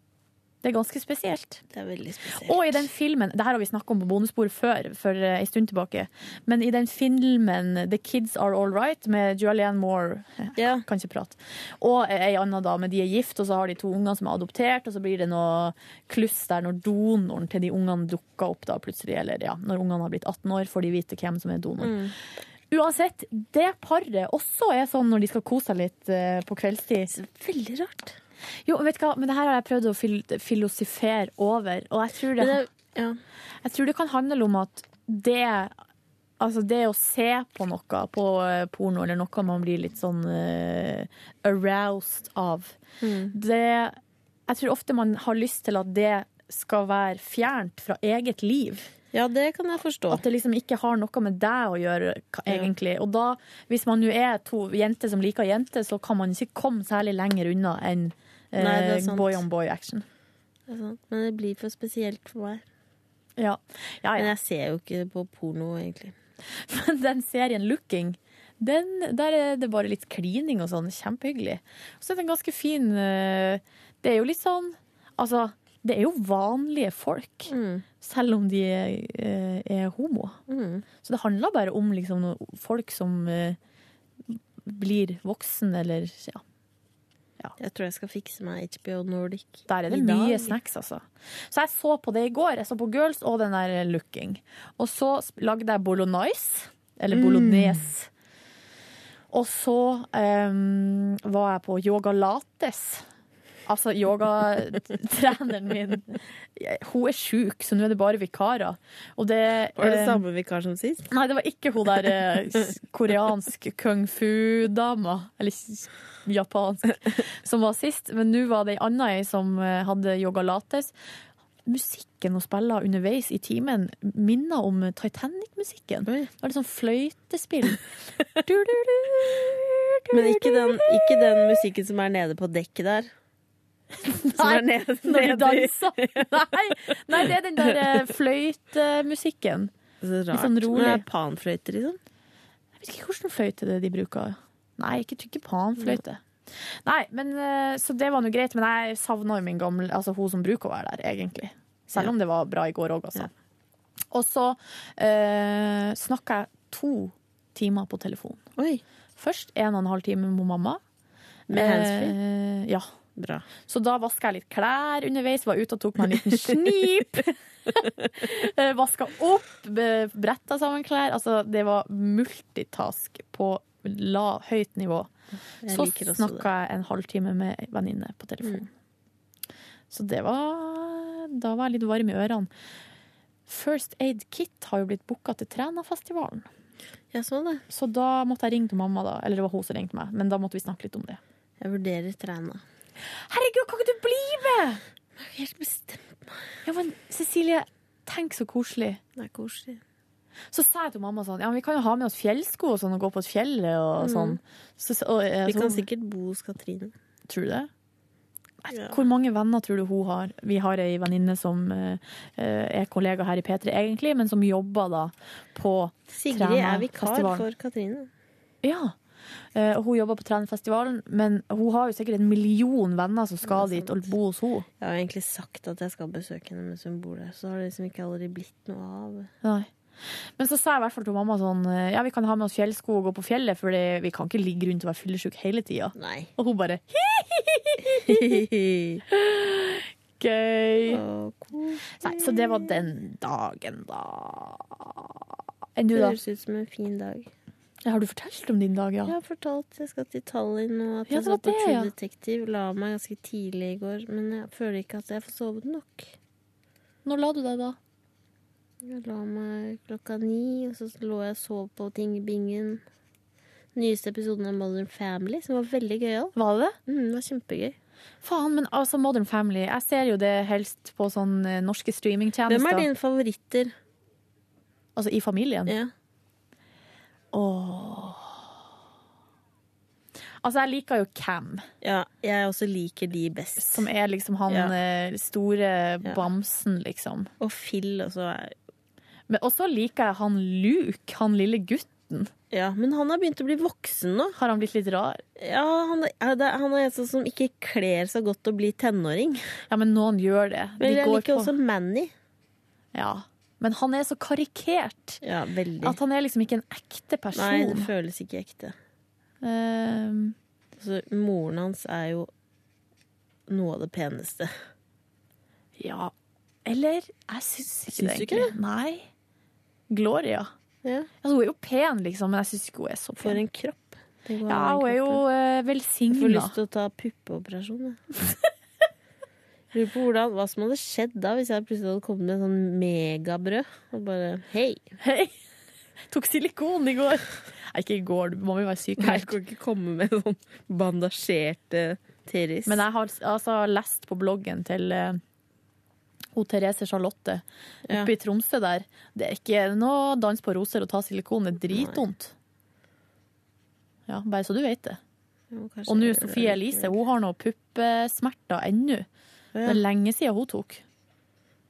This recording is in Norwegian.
Det er ganske spesielt. Det er veldig spesielt. Og i den filmen, det her har vi snakket om på bonusbord før, for eh, en stund tilbake, men i den filmen The Kids Are All Right med Julianne Moore, ja. kan ikke prate, og eh, ei anna dame, de er gift, og så har de to unger som er adoptert, og så blir det noe kluss der når donoren til de ungene dukker opp da plutselig, eller ja, når ungene har blitt 18 år, får de vite hvem som er donoren. Mm. Uansett, det paret også er sånn når de skal kose seg litt eh, på kveldstid. Veldig rart. Jo, vet du hva, men det her har jeg prøvd å fil filosofere over, og jeg tror det, Men det- jeg tror det kan handle om at det Altså det å se på noe på eh, porno, eller noe man blir litt sånn eh, aroused av, Mm. det Jeg tror ofte man har lyst til at det skal være fjernt fra eget liv. Ja, det kan jeg forstå. At det liksom ikke har noe med deg å gjøre, ka- egentlig. Og da, hvis man nå er to jenter som liker jenter, så kan man ikke komme særlig lenger unna enn eh, Nei, det er sant. boy on boy action. Det er sant. Men det blir for spesielt for meg. Ja. Men jeg ser jo ikke på porno, egentlig. Men den serien Looking, den, der er det bare litt klining og sånn. Kjempehyggelig. Og så er den ganske fin eh, Det er jo litt sånn Altså, det er jo vanlige folk. Mm. Selv om de eh, er homo. Så det handler bare om liksom no- folk som eh, blir voksen, eller ja. Jeg tror jeg skal fikse meg HBO Nordic. Der er det I dag. mye snacks, altså. Så jeg så på det i går. Jeg så på Girls og den der Looking. Og så sp- lagde jeg bolognese. Eller Mm. bolognese. Og så em, var jeg på yoga lates. Altså yogatreneren min jeg- Hun er sjuk, så nå er det bare vikarer. Og det eh, Var det em, samme vikar som sist? Nei, det var ikke hun der eh, s- koreansk kung fu-dama, eller s- japansk, som var sist. Men nå var det ei anna ei som eh, hadde yoga lates. Musikken hun spiller underveis i timen, minner om Titanic-musikken. Det var litt sånn fløytespill. Men ikke den, ikke den musikken som er nede på dekket der. Som er nede, Når de nede i- danser. Nei, nei, det er den der eh, fløytemusikken. Så rart. Litt sånn rolig. Men det er panfløyte, liksom. Jeg vet ikke hvilken fløyte det er de bruker. Nei, ikke, ikke panfløyte. Nei, men, eh, så det var nå greit, men jeg savna jo min gamle, altså hun som bruker å være der, egentlig. Selv om det var bra i går òg, altså. Og så eh, snakka jeg to timer på telefon. Først en og en halv time med mamma. Med Eh, handsfree? ja. Bra. Så da vaska jeg litt klær underveis, var ute og tok meg en liten snip. vaska opp, be- bretta sammen klær. Altså, det var multitask på la, høyt nivå. Jeg Så liker også det. snakka jeg en halvtime med ei venninne på telefon. Så det var Da var jeg litt varm i ørene. First Aid Kit har jo blitt booka til Trænafestivalen. så da måtte jeg ringe til mamma, da. Eller det var hun som ringte meg, men da måtte vi snakke litt om det. Jeg vurderer Træna. Herregud, kan ikke du bli med?! Jeg har helt bestemt meg. Ja, men Cecilie, tenk så koselig. Det er koselig. Så sa jeg til mamma sånn Ja, men vi kan jo ha med oss fjellsko og sånn og gå på et fjell og Mm. sånn. Så, så- og, eh, Vi så kan hun- sikkert bo hos Katrine. Tror du det? Hvor mange venner tror du hun har? Vi har ei venninne som eh, eh, er kollega her i P3 egentlig, men som jobber da på Sigrid er vikar Trænafestivalen. for Katrine. Ja. Eh, og hun jobber på Trænafestivalen, men hun har jo sikkert en million venner som skal dit og bo hos henne. Jeg har egentlig sagt at jeg skal besøke henne mens hun bor der, så har det liksom ikke aldri blitt noe av. Nei. Men så sa jeg i hvert fall til mamma sånn eh, Ja, vi kan ha med oss fjellsko og gå på fjellet, for vi kan ikke ligge rundt og være fyllesyke hele tida. Og hun bare Gøy. Nei, så det var den dagen, da. Enn du, Det da? høres ut som en fin dag. Ja, Har du fortalt om din dag, ja? Jeg har fortalt jeg skal til Tallinn, og at Ja, jeg det var så på det, True ja. Detective. La meg ganske tidlig i går, men jeg føler ikke at jeg får sovet nok. Når la du deg, da? Jeg la meg klokka ni, og så lå jeg og sov på ting i bingen. Nyeste episoden av Modern Family, som var veldig gøyal. Var det det? Mm, det var kjempegøy. Faen, men altså Modern Family. Jeg ser jo det helst på sånn eh, norske streamingtjenester. Hvem er dine favoritter? Altså i familien? Ja. Åh. Altså, jeg liker jo Cam. Ja, jeg også liker de best. Som er liksom han Ja. eh, store bamsen, liksom. Og Phil også er Men også liker jeg han Luke, han lille gutten. Ja, men han har begynt å bli voksen nå. Har han blitt litt rar? Ja, han er, ja, det er- han er en sånn som ikke kler så godt å bli tenåring. Ja, men noen gjør det. De Men jeg går liker på- også Manny. Ja. Men han er så karikert. Ja, veldig. At han er liksom ikke en ekte person. Nei, det føles ikke ekte. Ehm, Altså, moren hans er jo noe av det peneste. ja. Eller jeg syns ikke det. Syns du ikke egentlig. Nei. Gloria. Ja. Altså, hun er jo pen, liksom, men jeg syns ikke hun er så pen. For en kropp. Tenk Ja, å ha den hun er jo kroppen. eh, Jeg får velsigna. lyst til å ta puppeoperasjon, jeg. Lurer på hvordan, hva som hadde skjedd da hvis jeg plutselig hadde kommet med en sånn megabrød. Og bare hei. Hei! Tok silikon i går. Nei, ikke i går, du må jo være syk. Nei, jeg kan ikke komme med sånn bandasjerte Teris. Men jeg har altså lest på bloggen til eh, hun Therese Charlotte oppe Ja. i Tromsø der. Det er ikke noe dans på roser å ta silikon. Det er dritvondt. Ja, bare så du vet det. Jo, kanskje Og nå jeg gjør det Sofie Elise, hun har noe puppesmerter ennå. Det er lenge siden hun tok.